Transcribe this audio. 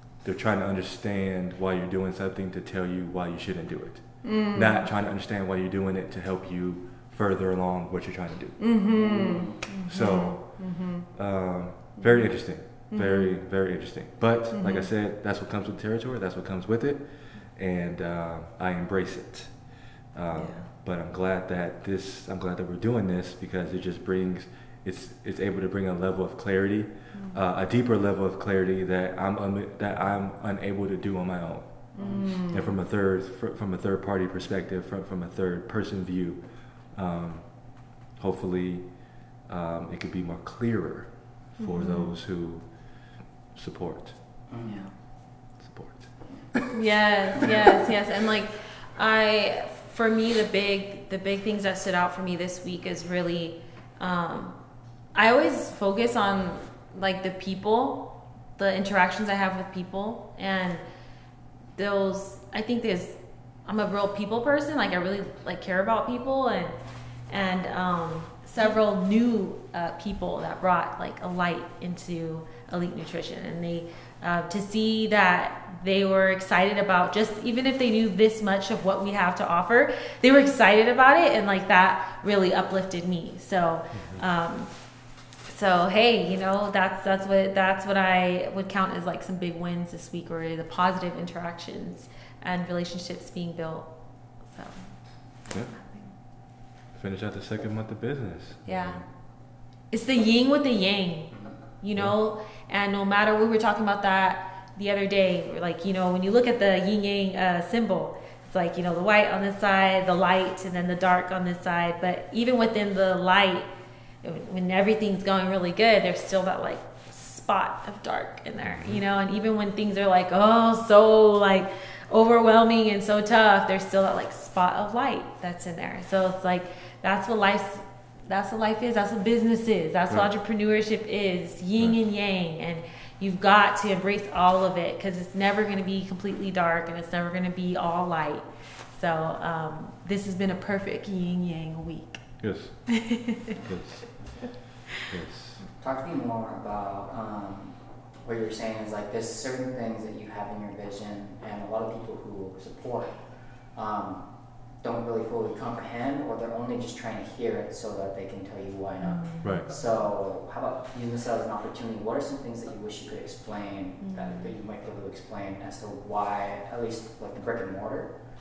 they're trying to understand why you're doing something to tell you why you shouldn't do it. Not trying to understand why you're doing it to help you further along what you're trying to do. Mm-hmm. So, um, very interesting. Very, very interesting. But like Mm-hmm. I said, that's what comes with territory. That's what comes with it, and uh, I embrace it. Um, Yeah. But I'm glad that this. I'm glad that we're doing this because it just brings. It's it's able to bring a level of clarity, Mm-hmm. uh, a deeper level of clarity that I'm un- that I'm unable to do on my own. Mm. And from a third from a third party perspective, from from a third person view, um, hopefully um, it could be more clearer for Mm-hmm. those who support Yeah. support. yes, yes, yes. And like I for me the big the big things that stood out for me this week is really um I always focus on like the people, the interactions I have with people and those I think there's I'm a real people person, like I really like care about people and and um several new uh, people that brought like a light into elite nutrition and they uh, to see that they were excited about just even if they knew this much of what we have to offer they were excited about it and like that really uplifted me. So um, so hey you know that's that's what that's what i would count as like some big wins this week or the positive interactions and relationships being built so. Yeah. Finish out the second month of business. yeah. It's the yin with the yang you know? And no matter we were talking about that the other day like you know when you look at the yin yang uh, symbol it's like you know the white on this side the light and then the dark on this side. But even within the light when everything's going really good there's still that like spot of dark in there you know? And even when things are like oh so like overwhelming and so tough, there's still that like spot of light that's in there. So it's like that's what life that's what life is. That's what business is. That's right. what entrepreneurship is. Yin right. and yang and you've got to embrace all of it because it's never going to be completely dark and it's never going to be all light. So um, this has been a perfect yin yang week. Yes. yes. Yes. Talk to me more about um, what you're saying is like there's certain things that you have in your vision, and a lot of people who support um, don't really fully comprehend, or they're only just trying to hear it so that they can tell you why not. Mm-hmm. Right. So, how about using this as an opportunity? What are some things that you wish you could explain mm-hmm. that, that you might be able to explain as to why, at least like the brick and mortar,